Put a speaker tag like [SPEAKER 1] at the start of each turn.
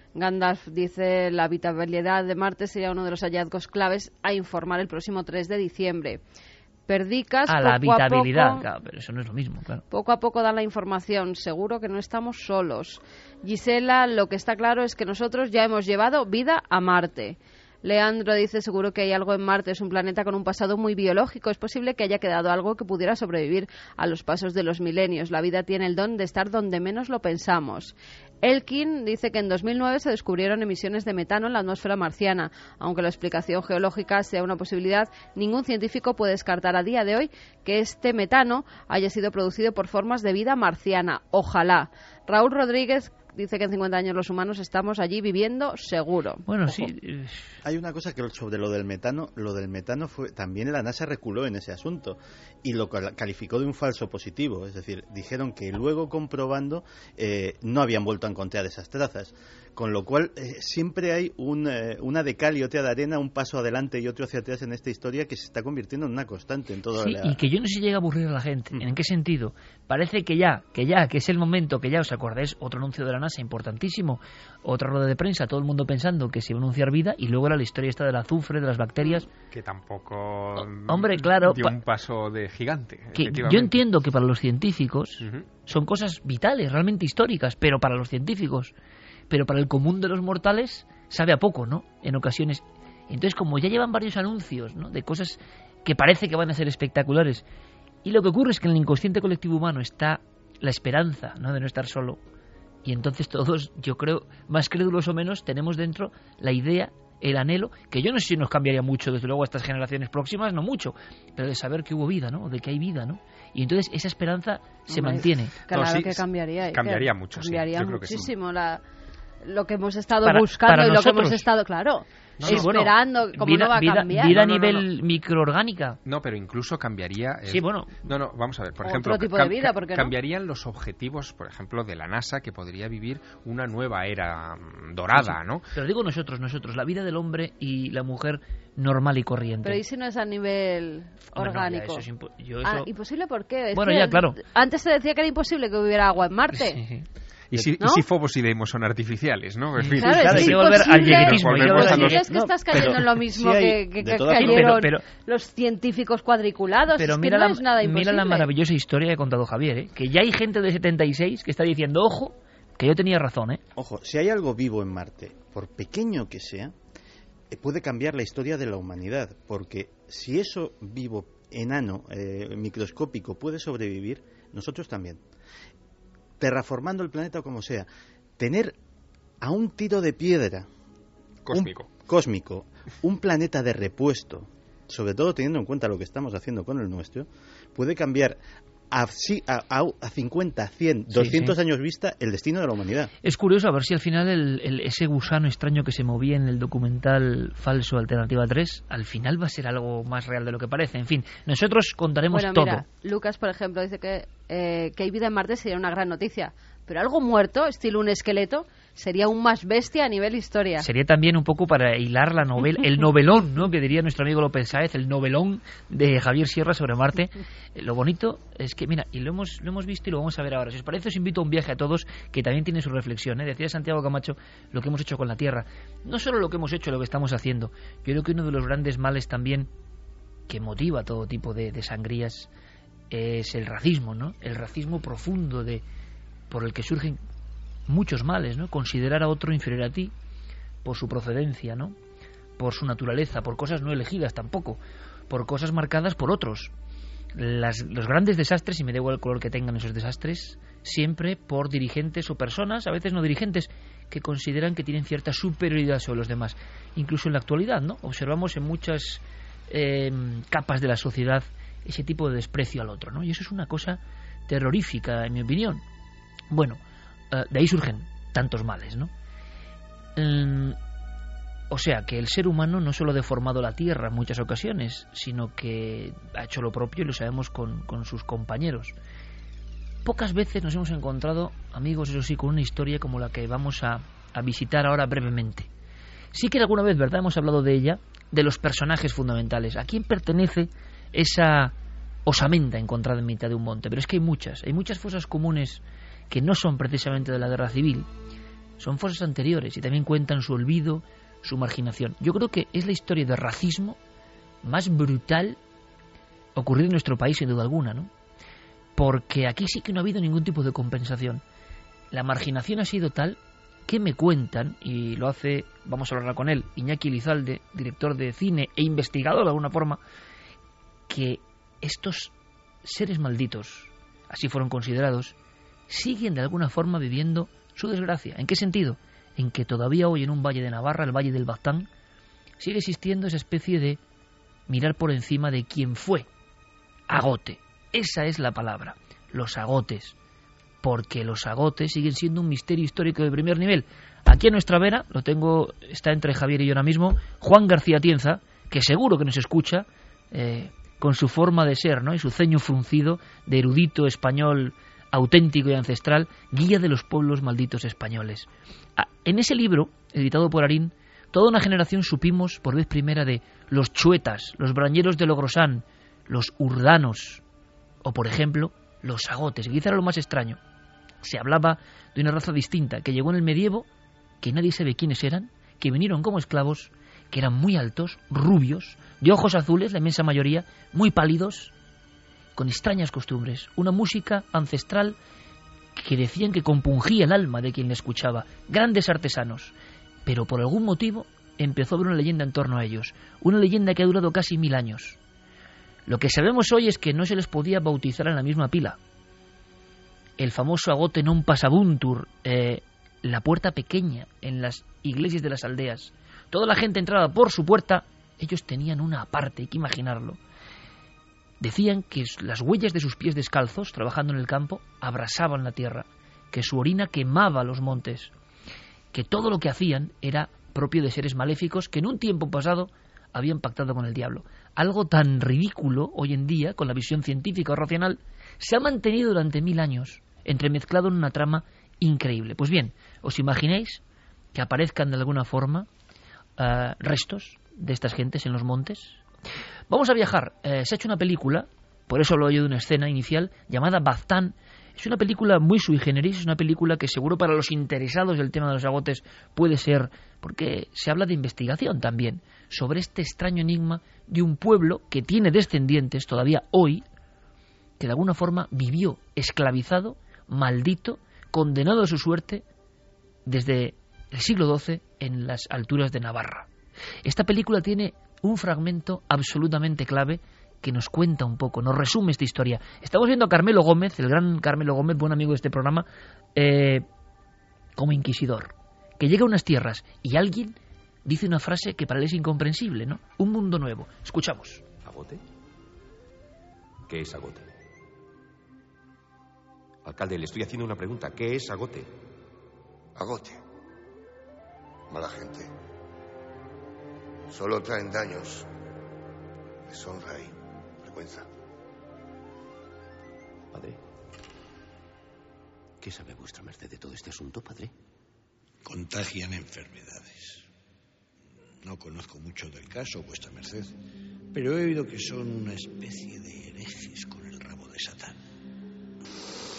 [SPEAKER 1] Gandalf dice la habitabilidad de Marte sería uno de los hallazgos claves a informar el próximo 3 de diciembre. Perdicas,
[SPEAKER 2] A la
[SPEAKER 1] a
[SPEAKER 2] habitabilidad,
[SPEAKER 1] poco-
[SPEAKER 2] claro, pero eso no es lo mismo, claro.
[SPEAKER 1] Poco a poco dan la información, seguro que no estamos solos. Gisela, lo que está claro es que nosotros ya hemos llevado vida a Marte. Leandro dice, seguro que hay algo en Marte, es un planeta con un pasado muy biológico, es posible que haya quedado algo que pudiera sobrevivir a los pasos de los milenios. La vida tiene el don de estar donde menos lo pensamos. Elkin dice que en 2009 se descubrieron emisiones de metano en la atmósfera marciana. Aunque la explicación geológica sea una posibilidad, ningún científico puede descartar a día de hoy que este metano haya sido producido por formas de vida marciana. Ojalá. Raúl Rodríguez dice que en 50 años los humanos estamos allí viviendo seguro.
[SPEAKER 2] Bueno,
[SPEAKER 1] Ojo.
[SPEAKER 2] sí,
[SPEAKER 3] Hay una cosa que sobre lo del metano, lo del metano fue también la NASA reculó en ese asunto y lo cal- calificó de un falso positivo, es decir, dijeron que luego comprobando eh, no habían vuelto a encontrar esas trazas, con lo cual eh, siempre hay un, eh, una de cal y otra de arena, un paso adelante y otro hacia atrás en esta historia que se está convirtiendo en una constante en todo
[SPEAKER 2] Sí, y que yo no sé si llega a aburrir a la gente. ¿En qué sentido? Parece que ya, que ya, que es el momento, que ya, ¿os acordáis? Otro anuncio de la NASA importantísimo, otra rueda de prensa, todo el mundo pensando que se iba a anunciar vida, y luego era la historia esta del azufre, de las bacterias.
[SPEAKER 4] Que tampoco mm,
[SPEAKER 2] hombre, claro,
[SPEAKER 4] dio
[SPEAKER 2] pa-
[SPEAKER 4] un paso de gigante.
[SPEAKER 2] Que yo entiendo que para los científicos son cosas vitales, realmente históricas, pero para los científicos, pero para el común de los mortales sabe a poco, ¿no? En ocasiones. Entonces, como ya llevan varios anuncios, ¿no? De cosas que parece que van a ser espectaculares, y lo que ocurre es que en el inconsciente colectivo humano está la esperanza, ¿no? De no estar solo. Y entonces todos, yo creo, más crédulos o menos, tenemos dentro la idea, el anhelo, que yo no sé si nos cambiaría mucho, desde luego, a estas generaciones próximas, no mucho, pero de saber que hubo vida, ¿no? De que hay vida, ¿no? Y entonces esa esperanza se
[SPEAKER 1] Hombre,
[SPEAKER 2] mantiene.
[SPEAKER 1] Claro
[SPEAKER 4] No, sí,
[SPEAKER 1] que cambiaría. Iker.
[SPEAKER 4] cambiaría mucho, sí,
[SPEAKER 1] Cambiaría
[SPEAKER 4] yo creo que sí.
[SPEAKER 1] muchísimo la, lo que hemos estado
[SPEAKER 2] Para-
[SPEAKER 1] buscando
[SPEAKER 2] para
[SPEAKER 1] y lo que hemos
[SPEAKER 2] nosotros.
[SPEAKER 1] estado, claro,
[SPEAKER 2] Sí, bueno,
[SPEAKER 1] esperando, cómo
[SPEAKER 2] vida,
[SPEAKER 1] no va a
[SPEAKER 2] vida-
[SPEAKER 1] cambiar.
[SPEAKER 2] vida a
[SPEAKER 4] No, no, no,
[SPEAKER 2] nivel microorgánica.
[SPEAKER 4] No, pero incluso cambiaría. el-
[SPEAKER 2] Sí, bueno.
[SPEAKER 4] No, no, vamos a ver. Por
[SPEAKER 1] Otro
[SPEAKER 4] ejemplo,
[SPEAKER 1] tipo de vida, ¿por qué no?
[SPEAKER 4] cambiarían los objetivos, por ejemplo, de la NASA, que podría vivir una nueva era mm, dorada, ¿no?
[SPEAKER 2] Pero digo nosotros, nosotros, la vida del hombre y la mujer normal y corriente.
[SPEAKER 1] Pero ¿y si no es a nivel
[SPEAKER 2] Hombre, no, ya,
[SPEAKER 1] orgánico?
[SPEAKER 2] eso es impo- yo
[SPEAKER 1] Ah,
[SPEAKER 2] eso-
[SPEAKER 1] ¿Imposible por qué? Es
[SPEAKER 2] Bueno, ya, claro.
[SPEAKER 1] Antes se decía que era imposible que hubiera agua en Marte.
[SPEAKER 2] Sí, sí.
[SPEAKER 4] Y si,
[SPEAKER 1] ¿No?
[SPEAKER 4] y si Phobos y Deimos son artificiales, ¿no? En fin.
[SPEAKER 1] Claro,
[SPEAKER 2] Claro,
[SPEAKER 1] es
[SPEAKER 2] hay
[SPEAKER 1] que
[SPEAKER 2] volver al al
[SPEAKER 4] los-
[SPEAKER 1] ¿Crees que
[SPEAKER 3] No,
[SPEAKER 1] estás
[SPEAKER 3] pero
[SPEAKER 1] cayendo en lo mismo
[SPEAKER 3] sí hay-
[SPEAKER 1] que, que- cayeron
[SPEAKER 2] Pero-
[SPEAKER 1] los científicos cuadriculados?
[SPEAKER 2] Pero
[SPEAKER 1] es que
[SPEAKER 2] mira,
[SPEAKER 1] no
[SPEAKER 2] la,
[SPEAKER 1] es nada
[SPEAKER 2] mira la maravillosa historia que ha contado Javier, ¿eh? que ya hay gente de 76 que está diciendo, ojo, que yo tenía razón, ¿eh?
[SPEAKER 3] Ojo, si hay algo vivo en Marte, por pequeño que sea, eh, puede cambiar la historia de la humanidad, porque si eso vivo, enano, eh, microscópico, puede sobrevivir, nosotros también. Terraformando el planeta o como sea, tener a un tiro de piedra
[SPEAKER 4] Cósmico.
[SPEAKER 3] un- cósmico, un planeta de repuesto, sobre todo teniendo en cuenta lo que estamos haciendo con el nuestro, puede cambiar a, sí, a, a- a 50, 100,
[SPEAKER 2] Sí,
[SPEAKER 3] 200
[SPEAKER 2] sí.
[SPEAKER 3] años vista el destino de la humanidad.
[SPEAKER 2] Es curioso a ver si al final el- el- ese gusano extraño que se movía en el documental falso Alternativa 3, al final va a ser algo más real de lo que parece. En fin, nosotros contaremos
[SPEAKER 1] Bueno,
[SPEAKER 2] todo.
[SPEAKER 1] mira, Lucas, por ejemplo, dice que, eh, que hay vida en Marte sería una gran noticia. Pero algo muerto, estilo un esqueleto, sería aún más bestia a nivel historia.
[SPEAKER 2] Sería también un poco para hilar la novela, el novelón, ¿no? Que diría nuestro amigo López Sáez, el novelón de Javier Sierra sobre Marte. Eh, Lo bonito es que, mira, y lo hemos, lo hemos visto y lo vamos a ver ahora. Si os parece, os invito a un viaje a todos que también tiene su reflexión. ¿eh? Decía Santiago Camacho lo que hemos hecho con la Tierra. No solo lo que hemos hecho, lo que estamos haciendo. Yo creo que uno de los grandes males también que motiva todo tipo de, de sangrías es el racismo, ¿no? El racismo profundo de por el que surgen muchos males, ¿no? Considerar a otro inferior a ti por su procedencia, ¿no? Por su naturaleza, por cosas no elegidas tampoco, por cosas marcadas por otros. los grandes desastres, y me da igual el color que tengan esos desastres, siempre por dirigentes o personas, a veces no dirigentes, que consideran que tienen cierta superioridad sobre los demás. Incluso en la actualidad, ¿no? Observamos en muchas eh, capas de la sociedad ese tipo de desprecio al otro, ¿no? Y eso es una cosa terrorífica, en mi opinión. Bueno, eh, de ahí surgen tantos males, ¿no? O sea que el ser humano no solo ha deformado la Tierra en muchas ocasiones, sino que ha hecho lo propio y lo sabemos con, con sus compañeros. Pocas veces nos hemos encontrado, amigos, eso sí, con una historia como la que vamos a, a visitar ahora brevemente. Sí que alguna vez, ¿verdad? Hemos hablado de ella, de los personajes fundamentales. ¿A quién pertenece esa osamenta encontrada en mitad de un monte? Pero es que hay muchas, hay muchas fosas comunes que no son precisamente de la guerra civil, son fosas anteriores y también cuentan su olvido, su marginación. Yo creo que es la historia de racismo más brutal ocurrida en nuestro país, sin duda alguna, ¿no? Porque aquí sí que no ha habido ningún tipo de compensación. La marginación ha sido tal que me cuentan, y lo hace, vamos a hablar con él, Iñaki Lizalde, director de cine e investigador de alguna forma, que estos seres malditos, así fueron considerados, siguen de alguna forma viviendo su desgracia. ¿En qué sentido? En que todavía hoy en un valle de Navarra, el valle del Baztán, sigue existiendo esa especie de mirar por encima de quien fue agote. Esa es la palabra, los agotes. Porque los agotes siguen siendo un misterio histórico de primer nivel. Aquí a nuestra vera, lo tengo, está entre Javier y yo ahora mismo, Juan García Tienza, que seguro que nos escucha, eh, con su forma de ser, ¿no? Y su ceño fruncido de erudito español auténtico y ancestral, guía de los pueblos malditos españoles. Ah, en ese libro, editado por Arín, toda una generación supimos por vez primera de los chuetas, los brañeros de Logrosán, los urdanos, o por ejemplo, los agotes, quizá era lo más extraño. Se hablaba de una raza distinta que llegó en el medievo, que nadie sabe quiénes eran, que vinieron como esclavos, que eran muy altos, rubios, de ojos azules, la inmensa mayoría, muy pálidos, con extrañas costumbres, una música ancestral que decían que compungía el alma de quien le escuchaba, grandes artesanos, pero por algún motivo empezó a haber una leyenda en torno a ellos, una leyenda que ha durado casi mil años. Lo que sabemos hoy es que no se les podía bautizar en la misma pila. El famoso agote non pasabuntur, eh, la puerta pequeña en las iglesias de las aldeas. Toda la gente entraba por su puerta, ellos tenían una aparte, hay que imaginarlo. Decían que las huellas de sus pies descalzos, trabajando en el campo, abrasaban la tierra, que su orina quemaba los montes, que todo lo que hacían era propio de seres maléficos que en un tiempo pasado habían pactado con el diablo. Algo tan ridículo hoy en día, con la visión científica o racional, se ha mantenido durante mil años, entremezclado en una trama increíble. Pues bien, ¿os imagináis que aparezcan de alguna forma eh, restos de estas gentes en los montes? Vamos a viajar. Eh, se ha hecho una película, por eso lo yo de una escena inicial, llamada Baztán. Es una película muy sui generis, es una película que seguro para los interesados del tema de los agotes puede ser, porque se habla de investigación también, sobre este extraño enigma de un pueblo que tiene descendientes todavía hoy, que de alguna forma vivió esclavizado, maldito, condenado a su suerte desde el siglo XII en las alturas de Navarra. Esta película tiene un fragmento absolutamente clave que nos cuenta un poco, nos resume esta historia. Estamos viendo a Carmelo Gómez, el gran Carmelo Gómez, buen amigo de este programa, eh, como inquisidor, que llega a unas tierras y alguien dice una frase que para él es incomprensible, ¿no? Un mundo nuevo. Escuchamos.
[SPEAKER 5] ¿Agote? ¿Qué es agote? Alcalde, le estoy haciendo una pregunta. ¿Qué es agote?
[SPEAKER 6] Agote. Mala gente. Solo traen daños, deshonra y vergüenza.
[SPEAKER 5] Padre, ¿qué sabe vuestra merced de todo este asunto, padre?
[SPEAKER 7] Contagian enfermedades. No conozco mucho del caso, vuestra merced, pero he oído que son una especie de herejes con el rabo de Satán.